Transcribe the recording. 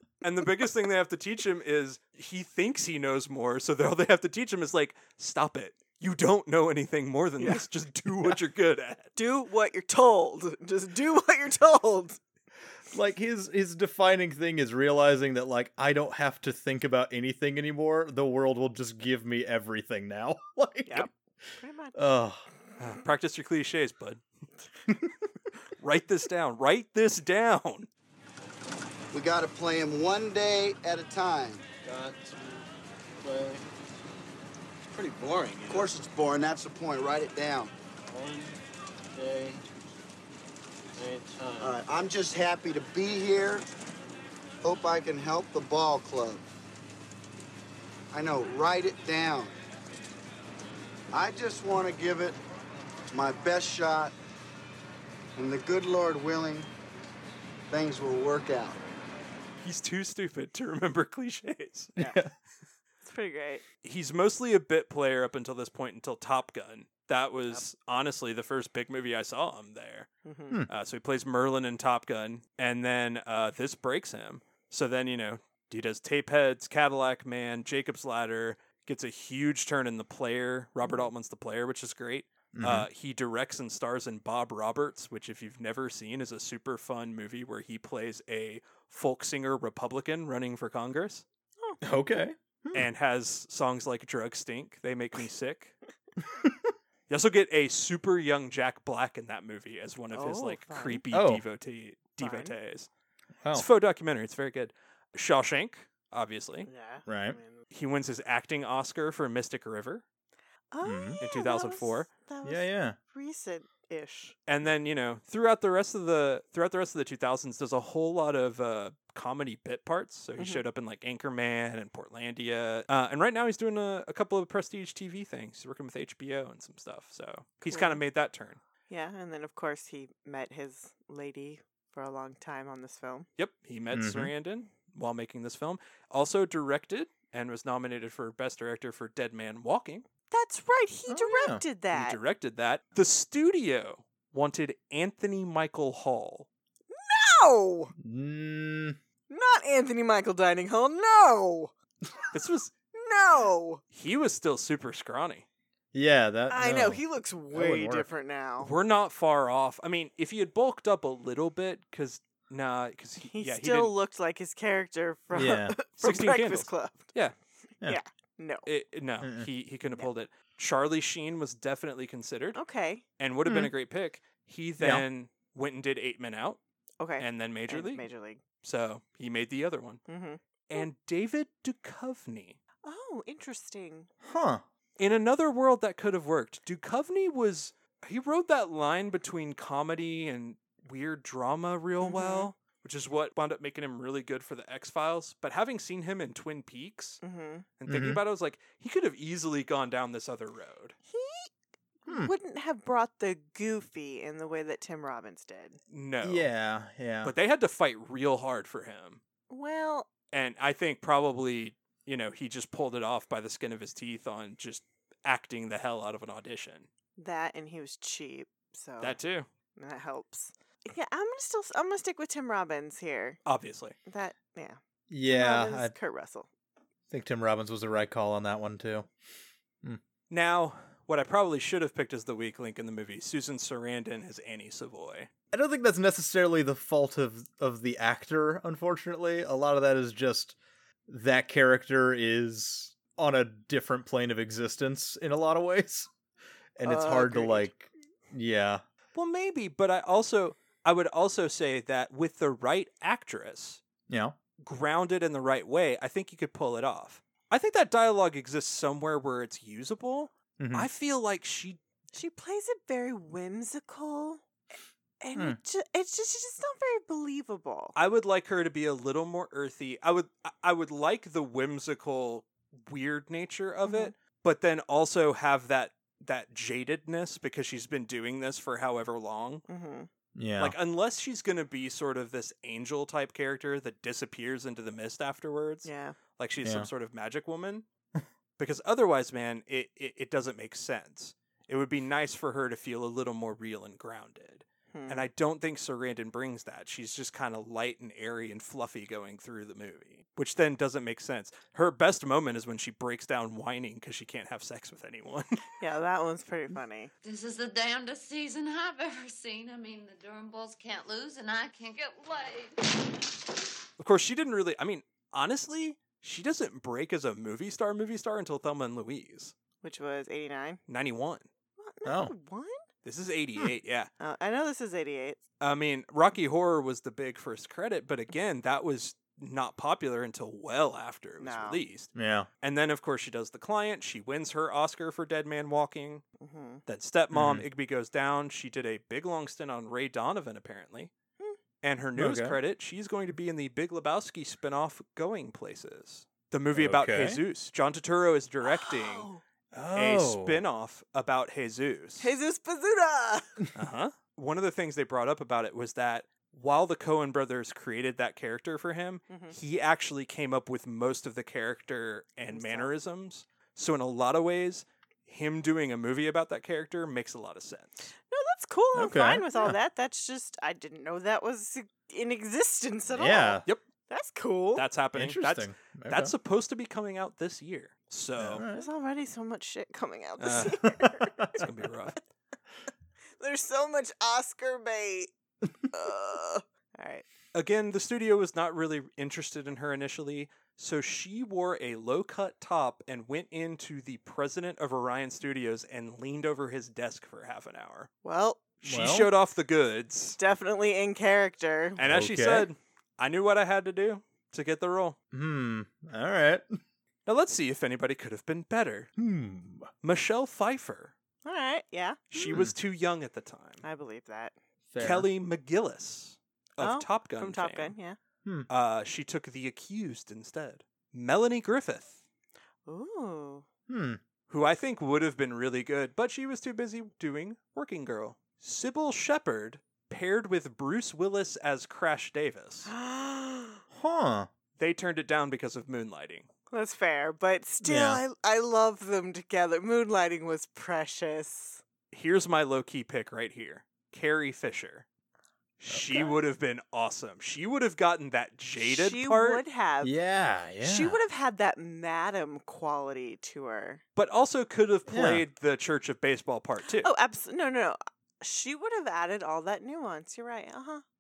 and the biggest thing they have to teach him is he thinks he knows more. So all they have to teach him is like, stop it. You don't know anything more than this. Just do what you're good at. do what you're told. Just do what you're told. Like his his defining thing is realizing that like I don't have to think about anything anymore. The world will just give me everything now. like Yep. Pretty much. ugh. Uh, practice your cliches, bud. Write this down. Write this down. We gotta play him one day at a time. Got to play. It's pretty boring. You Of course it's boring, that's the point. Write it down. Know? One day, eight times. All right, I'm just happy to be here. Hope I can help the ball club. I know, write it down. I just want to give it my best shot, and the good Lord willing, things will work out. He's too stupid to remember cliches. It's pretty great. He's mostly a bit player up until this point, until Top Gun. That was honestly the first big movie I saw him there. Uh, so he plays Merlin in Top Gun, and then uh, this breaks him. So then, you know, he does Tapeheads, Cadillac Man, Jacob's Ladder, gets a huge turn in The Player. Robert Altman's The Player, which is great. Uh, he directs and stars in Bob Roberts, which, if you've never seen, is a super fun movie where he plays a folk singer Republican running for Congress Okay. and has songs like Drug Stink, They Make Me Sick. you also get a super young Jack Black in that movie as one of his Oh, like fun. creepy Oh. devotee Fun. devotees. It's Oh. a faux documentary. It's very good. Shawshank, obviously. Yeah. Right. He wins his acting Oscar for Mystic River. Oh, Mhm. In yeah, that was- 2004. That was, Yeah, yeah. recent-ish. And then, you know, throughout the rest of the throughout the rest of the 2000s there's a whole lot of uh comedy bit parts. So he Mhm. showed up in like Anchorman and Portlandia. Uh, and right now he's doing a, a couple of prestige TV things. He's working with HBO and some stuff. So he's kind of Cool. made that turn. Yeah, and then of course he met his lady for a long time on this film. Yep, he met Mm-hmm. Mhm. Sarandon while making this film. Also directed and was nominated for Best Director for Dead Man Walking. That's right, he Oh, yeah. directed that. He directed that. The studio wanted Anthony Michael Hall. no, Mm, not Anthony Michael Dining Hall. No, This was no. he was still super scrawny. yeah. That I know Uh, no. he looks wouldn't way work. different now. We're not far off. I mean, if he had bulked up a little bit, because nah, because He yeah, still he looked like his character from, Yeah. from 16 Breakfast Candles. Club. Yeah. Yeah. yeah. No. didn't. It, no, Mm-mm. he he couldn't have pulled it. Charlie Sheen was definitely considered Okay. and would have been mm-hmm. Mm. a great pick. He Yeah. then went and did Eight Men Out Okay. and then Major And League. Major League. So he made the other one. Mm-hmm. And David Duchovny. Oh, interesting. Huh. In another world, that could have worked. Duchovny was, he rode that line between comedy and weird drama real Mhm. well, which is what wound up making him really good for the X Files. But having seen him in Twin Peaks Mm-hmm. and thinking Mhm. about it, I was like, he could have easily gone down this other road. Hmm. Wouldn't have brought the goofy in the way that Tim Robbins did. No. Yeah. Yeah. But they had to fight real hard for him. Well, and I think probably you know he just pulled it off by the skin of his teeth on just acting the hell out of an audition. that and he was cheap, so That too, that helps. Yeah, I'm gonna still I'm gonna stick with Tim Robbins here. obviously. That yeah, yeah. Robbins, I Kurt Russell. think Tim Robbins was the right call on that one too. Now, what I probably should have picked as the weak link in the movie, Susan Sarandon as Annie Savoy. I don't think that's necessarily the fault of of the actor, unfortunately. A lot of that is just that character is on a different plane of existence in a lot of ways. And Uh, it's hard to Agreed. like yeah. Well, maybe, but I also I would also say that with the right actress, Yeah. grounded in the right way, I think you could pull it off. I think that dialogue exists somewhere where it's usable. Mhm. I feel like she She plays it very whimsical, and Hmm. it ju- it's just it's just not very believable. I would like her to be a little more earthy. I would I- I would like the whimsical weird nature of Mhm. it, but then also have that that jadedness because she's been doing this for however long. mm-hmm. Yeah. Like unless she's going to be sort of this angel type character that disappears into the mist afterwards, Yeah. like she's Yeah. some sort of magic woman, because otherwise, man, it, it it doesn't make sense. It would be nice for her to feel a little more real and grounded. Hmm. And I don't think Sarandon brings that. She's just kind of light and airy and fluffy going through the movie, which then doesn't make sense. Her best moment is when she breaks down whining because she can't have sex with anyone. Yeah, that one's pretty funny. This is the damnedest season I've ever seen. I mean, the Durham Bulls can't lose, and I can't get laid. of course, she didn't really, I mean, honestly, she doesn't break as a movie star, movie star until Thelma and Louise, Which was 89. 91. Oh. What? This is 88, yeah. Oh, I know this is 88. I mean, Rocky Horror was the big first credit, but again, that was not popular until well after it was No. released. yeah. And then, of course, she does The Client. She wins her Oscar for Dead Man Walking. hmm Then stepmom Igby goes down. She did a big long stint on Ray Donovan apparently, Hmm. and her newest Okay. credit, she's going to be in the Big Lebowski spinoff Going Places, the movie about Okay. Oh, Jesus. John Turturro is directing Oh, a spinoff about Jesus. Jesus Pizzuta! uh huh. One of the things they brought up about it was that while the Cohen brothers created that character for him, Mhm. he actually came up with most of the character and Himself. mannerisms. So in a lot of ways, him doing a movie about that character makes a lot of sense. No, that's cool. I'm Okay, fine with all yeah. that. That's just I didn't know that was in existence at all. Yeah. that's cool. That's happening. Oh, Interesting. That's Okay. that's supposed to be coming out this year. So Alright. There's already so much shit coming out this Uh. year. it's gonna be rough. There's so much Oscar bait. Ugh. all right. Again, the studio was not really interested in her initially, so she wore a low cut top and went into the president of Orion Studios and leaned over his desk for half an hour. Well, She Well. showed off the goods, definitely in character. and as she Okay. said, "I knew what I had to do to get the role." Hmm. All right. Now let's see if anybody could have been better. Hmm. Michelle Pfeiffer. All right. Yeah, She was too young at the time. I believe that. Hmm. Fair. Kelly McGillis of Oh, Top Gun. From Top fame. Gun. Yeah. Uh, she took the accused instead. Melanie Griffith, Ooh. Hmm. who I think would have been really good, but she was too busy doing Working Girl. Sybil Shepherd paired with Bruce Willis as Crash Davis. Huh. They turned it down because of moonlighting. That's fair, but still, Yeah. I I love them together. Moonlighting was precious. Here's my low key pick right here Carrie Fisher. She Okay. would have been awesome. She would have gotten that jaded she part, would have. Yeah. Yeah. She would have had that madam quality to her. but also could have Yeah. played the Church of Baseball part too. Oh, absolutely. No, no, no. She would have added all that nuance. You're right. Uh huh.